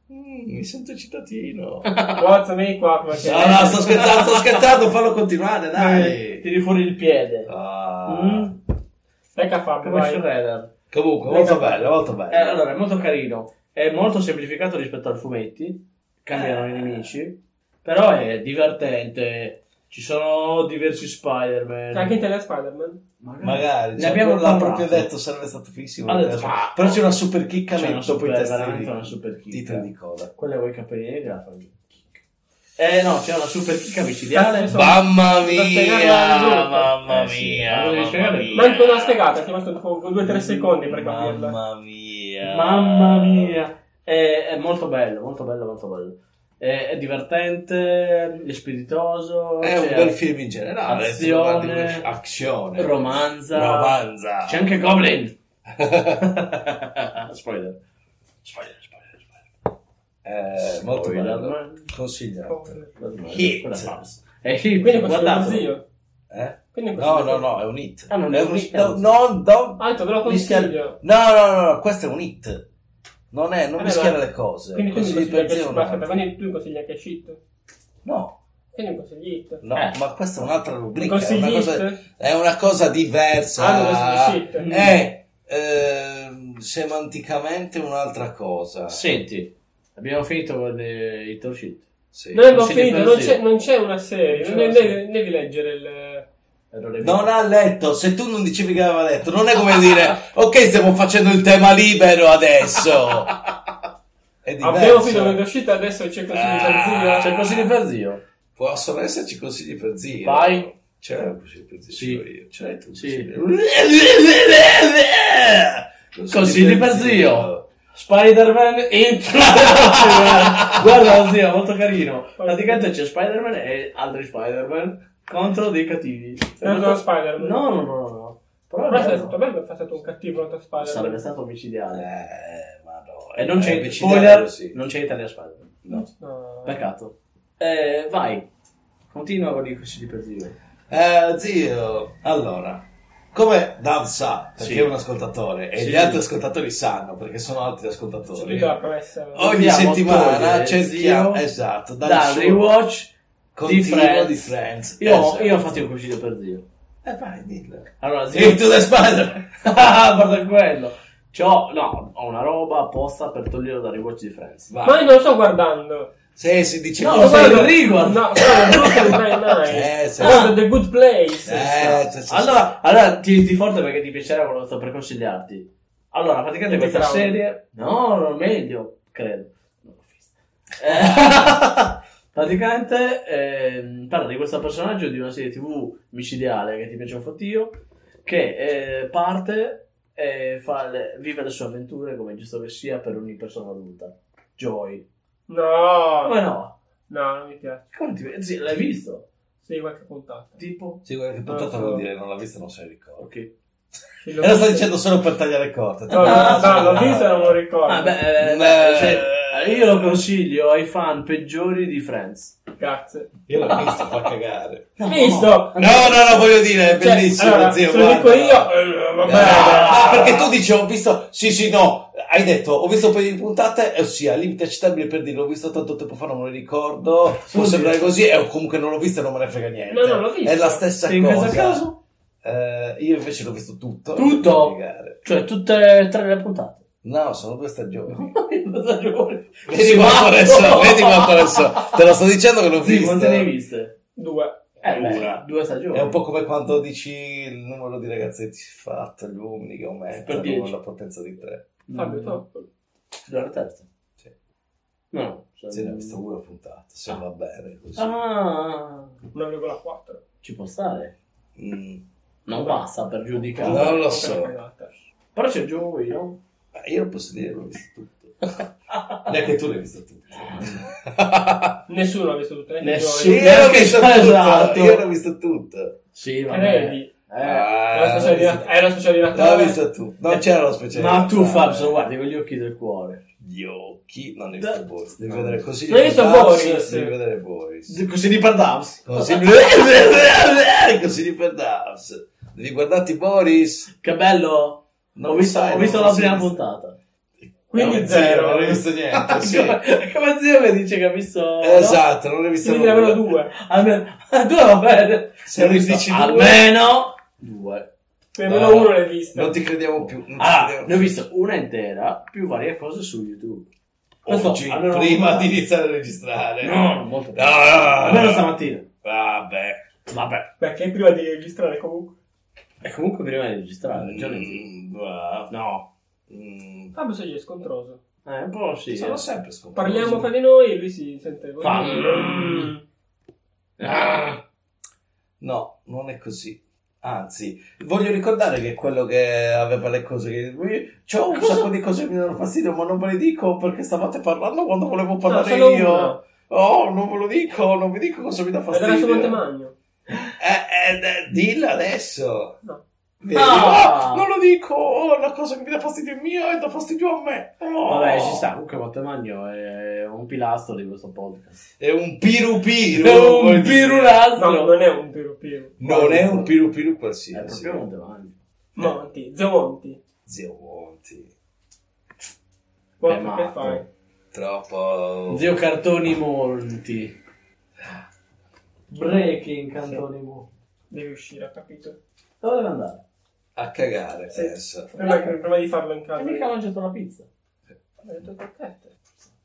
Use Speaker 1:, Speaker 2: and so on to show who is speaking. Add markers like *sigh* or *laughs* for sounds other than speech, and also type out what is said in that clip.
Speaker 1: Mm, mi sento
Speaker 2: *laughs*
Speaker 1: cittadino.
Speaker 3: Watson, vieni qua perché...
Speaker 1: No, no, sto scherzando, sto scherzando, fallo continuare,
Speaker 2: Dai,
Speaker 1: dai.
Speaker 2: tiri fuori il piede.
Speaker 1: Ah.
Speaker 2: Eh. Mm.
Speaker 3: Ecco Fabio,
Speaker 2: Come
Speaker 3: vai.
Speaker 2: Shredder.
Speaker 1: Comunque, molto bello, molto bello.
Speaker 2: Eh, allora, è molto carino. È molto semplificato rispetto ai fumetti. Cambiano i nemici. Però è divertente. Ci sono diversi Spider-Man.
Speaker 3: C'è Cioè, anche in tele Spider-Man.
Speaker 2: Magari.
Speaker 1: Magari,
Speaker 2: Ne
Speaker 1: cioè,
Speaker 2: abbiamo
Speaker 1: l'ha
Speaker 2: parlato.
Speaker 1: proprio detto, sarebbe stato fighissimo.
Speaker 2: Ha detto,
Speaker 1: Adesso-
Speaker 2: "Ah,
Speaker 1: però c'è una super chicca
Speaker 2: C'è una
Speaker 1: metto poi
Speaker 2: super-
Speaker 1: testa
Speaker 2: veramente
Speaker 1: di-
Speaker 2: una super chicca.
Speaker 1: titoli di coda.
Speaker 2: Quella vuoi capire e la fai. Eh no, c'è una super chicca micidiale.
Speaker 3: Cazzo,
Speaker 1: Mamma
Speaker 3: da spiegarla al gruppo.
Speaker 1: mamma
Speaker 2: Eh sì, ma lo devi spiegare.
Speaker 3: Ma anche una spiegata, ti è rimasto tipo 2-3 secondi per capirla.
Speaker 1: Mm, Mamma mia.
Speaker 2: Mamma mia, Eh, è, è molto bello, molto bello, molto bello. È, è divertente, è spiritoso,
Speaker 1: È un
Speaker 2: c'è
Speaker 1: bel film in generale.
Speaker 2: Cioè, azione,
Speaker 1: insomma, di- azione,
Speaker 2: romanza,
Speaker 1: romanza.
Speaker 2: c'è anche Goblin. *laughs* spoiler. Spoiler, spoiler, spoiler.
Speaker 1: Eh, molto
Speaker 2: Spoiler,
Speaker 1: bello.
Speaker 2: man.
Speaker 1: Consigliato.
Speaker 2: Hit.
Speaker 1: Hit.
Speaker 2: È hit,
Speaker 3: Quindi questo è uno
Speaker 2: guardate.
Speaker 3: zio.
Speaker 1: Eh?
Speaker 3: Quindi questo
Speaker 1: No,
Speaker 3: è-
Speaker 1: no, no, è un hit.
Speaker 2: Ah, non
Speaker 1: è
Speaker 2: lo
Speaker 1: un hit.
Speaker 2: conosciamo.
Speaker 1: No, non- non-
Speaker 3: Ah, ecco, ve lo
Speaker 1: Mischia-
Speaker 3: consiglio.
Speaker 1: No, no, no, no, questo è un hit. Non è, non
Speaker 3: Eh,
Speaker 1: mischiare
Speaker 3: beh.
Speaker 1: le cose.
Speaker 3: Quindi tu mi
Speaker 1: Consigli
Speaker 3: consigli anche
Speaker 1: pensiero un
Speaker 3: shit, aspetta,
Speaker 1: altro.
Speaker 3: quindi tu mi consigli anche shit.
Speaker 1: No,
Speaker 3: Quindi mi consigli hit.
Speaker 1: no,
Speaker 2: Eh.
Speaker 1: ma questa è un'altra
Speaker 3: Mi
Speaker 1: rubrica. È
Speaker 3: consigli
Speaker 1: una cosa,
Speaker 3: hit?
Speaker 1: è una cosa diversa.
Speaker 3: Ah, non consigli Mm. shit.
Speaker 1: È ehm, semanticamente un'altra cosa.
Speaker 2: Senti, abbiamo finito con eh, il torcito.
Speaker 1: Sì.
Speaker 3: Non abbiamo
Speaker 2: Consigli
Speaker 3: finito,
Speaker 2: per
Speaker 3: non
Speaker 2: zio.
Speaker 3: c'è, non c'è una serie,
Speaker 2: Non c'è
Speaker 3: non
Speaker 2: una
Speaker 3: devi,
Speaker 2: serie.
Speaker 3: devi leggere il...
Speaker 1: Non ha letto, se tu non dicevi che aveva letto, non è come
Speaker 3: *laughs*
Speaker 1: dire ok, stiamo facendo il tema libero adesso. È diverso.
Speaker 3: Abbiamo finito con uscita, adesso c'è così eh.
Speaker 1: Ah.
Speaker 3: per
Speaker 2: C'è il consiglio per zio?
Speaker 1: Possono esserci consigli per zio.
Speaker 2: Vai.
Speaker 1: C'è un consiglio per zio.
Speaker 2: Sì.
Speaker 1: Io. Ce l'hai tu.
Speaker 2: Sì.
Speaker 1: Consigli,
Speaker 2: Consigli per zio. Spider-Man
Speaker 1: *laughs*
Speaker 2: intro Guarda lo zio, molto carino. Praticamente c'è Spider-Man e altri Spider-Man contro dei cattivi.
Speaker 3: Contro Spider-Man.
Speaker 2: No, no, no, no. Però
Speaker 3: Però
Speaker 2: è
Speaker 3: è
Speaker 2: bello.
Speaker 3: stato bello, è stato un cattivo contro
Speaker 2: sarebbe
Speaker 3: Spider-Man.
Speaker 2: stato omicidiale.
Speaker 1: Eh, ma no.
Speaker 2: E non
Speaker 1: è
Speaker 2: c'è
Speaker 1: vicino
Speaker 2: spoiler,
Speaker 1: così.
Speaker 2: non c'è Italia Spider-Man.
Speaker 1: No.
Speaker 3: No.
Speaker 2: Peccato. Eh, vai. Continua con i consigli per zio.
Speaker 1: Eh, zio, allora, come Dav sa, perché
Speaker 2: Sì.
Speaker 1: è un ascoltatore, e
Speaker 2: Sì.
Speaker 1: gli altri ascoltatori sanno, perché sono altri
Speaker 3: Sì,
Speaker 1: ascoltatori,
Speaker 3: tutta la promessa.
Speaker 2: Oh,
Speaker 1: ogni
Speaker 2: Dobbiamo
Speaker 1: settimana
Speaker 2: togliere,
Speaker 1: cerchiamo,
Speaker 2: zio,
Speaker 1: esatto, dal,
Speaker 2: Dal
Speaker 1: suo
Speaker 2: rewatch di
Speaker 1: continuo
Speaker 2: Friends.
Speaker 1: di Friends.
Speaker 2: Io,
Speaker 1: Esatto.
Speaker 2: io ho fatto un consiglio per zio.
Speaker 1: Eh, vai, dillo.
Speaker 2: Allora, zio,
Speaker 1: Into the spider!
Speaker 2: Ah, *laughs* guarda quello. C'ho, no, ho una roba apposta per toglierlo da Rewatch di Friends.
Speaker 1: Vai.
Speaker 3: Ma io non lo sto guardando.
Speaker 1: Sì, si dice...
Speaker 2: No,
Speaker 3: Sto
Speaker 2: lo
Speaker 3: guardando-
Speaker 2: fai il riguardo.
Speaker 3: No, guarda, non
Speaker 2: *laughs*
Speaker 3: lo mai mai.
Speaker 1: Eh, sì.
Speaker 3: Sto guardando The Good Place.
Speaker 1: Eh, sì, sì, sì.
Speaker 2: Allora, allora ti forte perché ti piacerà quello che sto per consigliarti. Allora, praticamente
Speaker 3: Quindi
Speaker 2: questa
Speaker 3: Crown.
Speaker 2: serie... No, no, meglio, credo. Non l'ho vista.
Speaker 1: *laughs*
Speaker 2: Eh, praticamente ehm, parla di questo personaggio di una serie tv micidiale che ti piace un fottio, che eh, parte e fa le- vive le sue avventure come giusto che sia per ogni persona adulta. Joy.
Speaker 3: No.
Speaker 2: Come no?
Speaker 3: No, non mi piace.
Speaker 2: Come ti- zio, l'hai visto?
Speaker 3: Sì, qualche puntata.
Speaker 2: Tipo?
Speaker 1: Sì, guarda che puntata vuol dire, non l'ha vista, non se ne ricorda.
Speaker 2: Ok.
Speaker 3: Sì, l'ho
Speaker 1: E lo sto
Speaker 3: visto.
Speaker 1: dicendo solo per tagliare corte.
Speaker 3: No, no, no, l'ho visto e non lo ricordo.
Speaker 2: Ah, beh, eh,
Speaker 1: Beh.
Speaker 2: se- io lo consiglio ai fan peggiori di Friends.
Speaker 3: Grazie.
Speaker 1: Io l'ho vista, fa cagare.
Speaker 3: Visto?
Speaker 1: No, no, no, voglio dire, è
Speaker 3: Cioè,
Speaker 1: bellissimo,
Speaker 3: allora,
Speaker 1: zio.
Speaker 3: se lo dico
Speaker 1: guarda.
Speaker 3: io, eh, vabbè.
Speaker 1: Ah, ah, perché tu dici ho visto. Sì, sì, no. Hai detto ho visto un paio di puntate, eh, ossia limite accettabile per dire l'ho visto tanto tempo fa, non me lo ricordo. Può sembrare così, e comunque non l'ho visto e non me ne frega niente.
Speaker 3: No, no, l'ho visto.
Speaker 1: È la stessa
Speaker 2: E in
Speaker 1: cosa.
Speaker 2: questo caso?
Speaker 1: Eh, io invece l'ho visto tutto.
Speaker 2: Tutto?
Speaker 1: non mi fregare.
Speaker 2: Cioè, tutte e tre le puntate.
Speaker 1: No, sono due stagioni.
Speaker 2: *laughs*
Speaker 1: Vedi
Speaker 2: Vedi
Speaker 1: quanto
Speaker 2: *laughs*
Speaker 1: adesso, vedi quanto adesso. Te lo sto dicendo che l'ho
Speaker 2: Sì,
Speaker 1: visto.
Speaker 2: quante ne hai viste?
Speaker 3: Due.
Speaker 2: Eh, beh,
Speaker 1: Una.
Speaker 2: due stagioni.
Speaker 1: È un po' come quando dici il numero di ragazzetti fatto, gli uomini che aumentano
Speaker 2: Per dieci.
Speaker 1: la potenza di tre.
Speaker 3: Fabio, tu?
Speaker 2: Due alla terza.
Speaker 1: Sì.
Speaker 2: No.
Speaker 1: Sì, ne ho visto una puntata, se va bene così.
Speaker 2: Ah,
Speaker 3: 1,4.
Speaker 2: ci può stare.
Speaker 1: Mm,
Speaker 2: Non basta per giudicare.
Speaker 1: No. Non lo so.
Speaker 2: Però c'è Joey,
Speaker 1: *laughs*
Speaker 2: no?
Speaker 1: ma io non posso dire, l'ho visto
Speaker 2: *laughs*
Speaker 1: tutto. Neanche tu l'hai visto tutto.
Speaker 3: Nessuno l'ha visto tutto. neanche
Speaker 2: Nessuno.
Speaker 3: Giovanni.
Speaker 1: io l'ho visto
Speaker 2: Esatto.
Speaker 1: tutto, io l'ho visto tutto.
Speaker 2: Sì, va bene.
Speaker 3: Credi?
Speaker 2: Eh,
Speaker 3: È una
Speaker 1: Ah,
Speaker 3: specie di
Speaker 1: l'ho visto-
Speaker 3: Nat- è una specie di
Speaker 1: L'ho
Speaker 3: Natale.
Speaker 1: visto tutto. Non c'era lo speciale. Ah,
Speaker 2: ma tu,
Speaker 1: eh.
Speaker 2: Fabio, guardi con gli occhi del cuore.
Speaker 1: Gli occhi, non hai
Speaker 2: Da-
Speaker 1: visto Boris. Devi
Speaker 2: No.
Speaker 1: vedere così.
Speaker 3: Non hai visto Boris?
Speaker 1: Devi vedere Boris.
Speaker 2: Così per Davs.
Speaker 1: Così *laughs* Consigli per Davs. Devi guardarti Boris.
Speaker 2: *laughs* Che bello!
Speaker 1: Non
Speaker 2: ho
Speaker 1: lo
Speaker 2: visto,
Speaker 1: sai,
Speaker 2: ho
Speaker 1: non
Speaker 2: visto
Speaker 1: lo
Speaker 2: la
Speaker 1: sai.
Speaker 2: prima puntata.
Speaker 3: Quindi
Speaker 1: No,
Speaker 3: zero.
Speaker 2: eh.
Speaker 1: Non hai visto niente, Ah, sì.
Speaker 2: Come- Come zio mi dice che ha visto...
Speaker 1: Esatto, non hai visto
Speaker 3: Quindi ne avrò
Speaker 1: nulla.
Speaker 3: due.
Speaker 2: Almeno... ah, Due va bene.
Speaker 1: Se non
Speaker 2: Ne ho
Speaker 1: dici
Speaker 2: visto
Speaker 1: due-
Speaker 2: Almeno... Due.
Speaker 3: Nemmeno
Speaker 1: No.
Speaker 3: uno l'hai visto.
Speaker 1: Non ti crediamo più. Non ti
Speaker 2: Ah,
Speaker 1: crediamo
Speaker 2: ne ho visto una intera, più varie cose su YouTube. questo-
Speaker 1: Oggi,
Speaker 2: allora-
Speaker 1: prima di iniziare a registrare.
Speaker 2: No, molto
Speaker 1: No,
Speaker 2: bene.
Speaker 1: no, no,
Speaker 2: Almeno
Speaker 1: no.
Speaker 2: stamattina.
Speaker 1: Vabbè.
Speaker 2: Vabbè.
Speaker 3: Perché prima di registrare comunque.
Speaker 2: E comunque prima di registrare, già ne-
Speaker 1: Mm, va.
Speaker 2: No.
Speaker 1: Mm.
Speaker 3: Ah, ma sei scontroso.
Speaker 2: Eh, un po' sì.
Speaker 1: Sono
Speaker 2: eh.
Speaker 1: sempre scomposto.
Speaker 3: Parliamo fra di noi e lui si sente.
Speaker 2: Fa-
Speaker 3: Mm.
Speaker 2: Ah.
Speaker 1: No, non è così. Anzi, voglio ricordare che quello che aveva le cose che... C'ho un
Speaker 2: Cosa?
Speaker 1: sacco di cose che mi danno fastidio, ma non ve le dico perché stavate parlando quando volevo parlare
Speaker 3: solo
Speaker 1: io.
Speaker 3: una.
Speaker 1: Oh, non ve lo dico, non vi dico cosa mi dà
Speaker 3: Vedrà
Speaker 1: fastidio.
Speaker 3: su Montemagno.
Speaker 1: Eh, eh, eh, dillo adesso.
Speaker 3: No.
Speaker 1: Vedi?
Speaker 2: Ah!
Speaker 1: Oh, non lo dico, oh, la cosa che mi dà fastidio è mia e dà fastidio a me. Oh.
Speaker 2: Vabbè, ci sta. Comunque, Montemagno è un pilastro di questo podcast.
Speaker 1: È un piru piru.
Speaker 2: È
Speaker 1: vuol
Speaker 2: un
Speaker 1: dire.
Speaker 2: pirulastro.
Speaker 3: No, non è un piru piru.
Speaker 1: Non è un piru piru
Speaker 2: È
Speaker 1: qualsiasi.
Speaker 2: proprio Montemagno.
Speaker 3: Monti, zio Monti.
Speaker 1: Zio Monti. Eh,
Speaker 3: Monti,
Speaker 2: matto.
Speaker 3: che fai?
Speaker 1: Troppo.
Speaker 2: Zio Cartoni Monti. Breaking Cantoni Monti.
Speaker 3: Devi uscire, ha capito?
Speaker 2: Dove deve andare?
Speaker 1: A cagare,
Speaker 3: Sì. Eh,
Speaker 1: penso.
Speaker 3: Prima, prima di farlo in
Speaker 2: Che
Speaker 3: casa.
Speaker 2: mica ha mangiato la pizza.
Speaker 3: Ha detto coccette.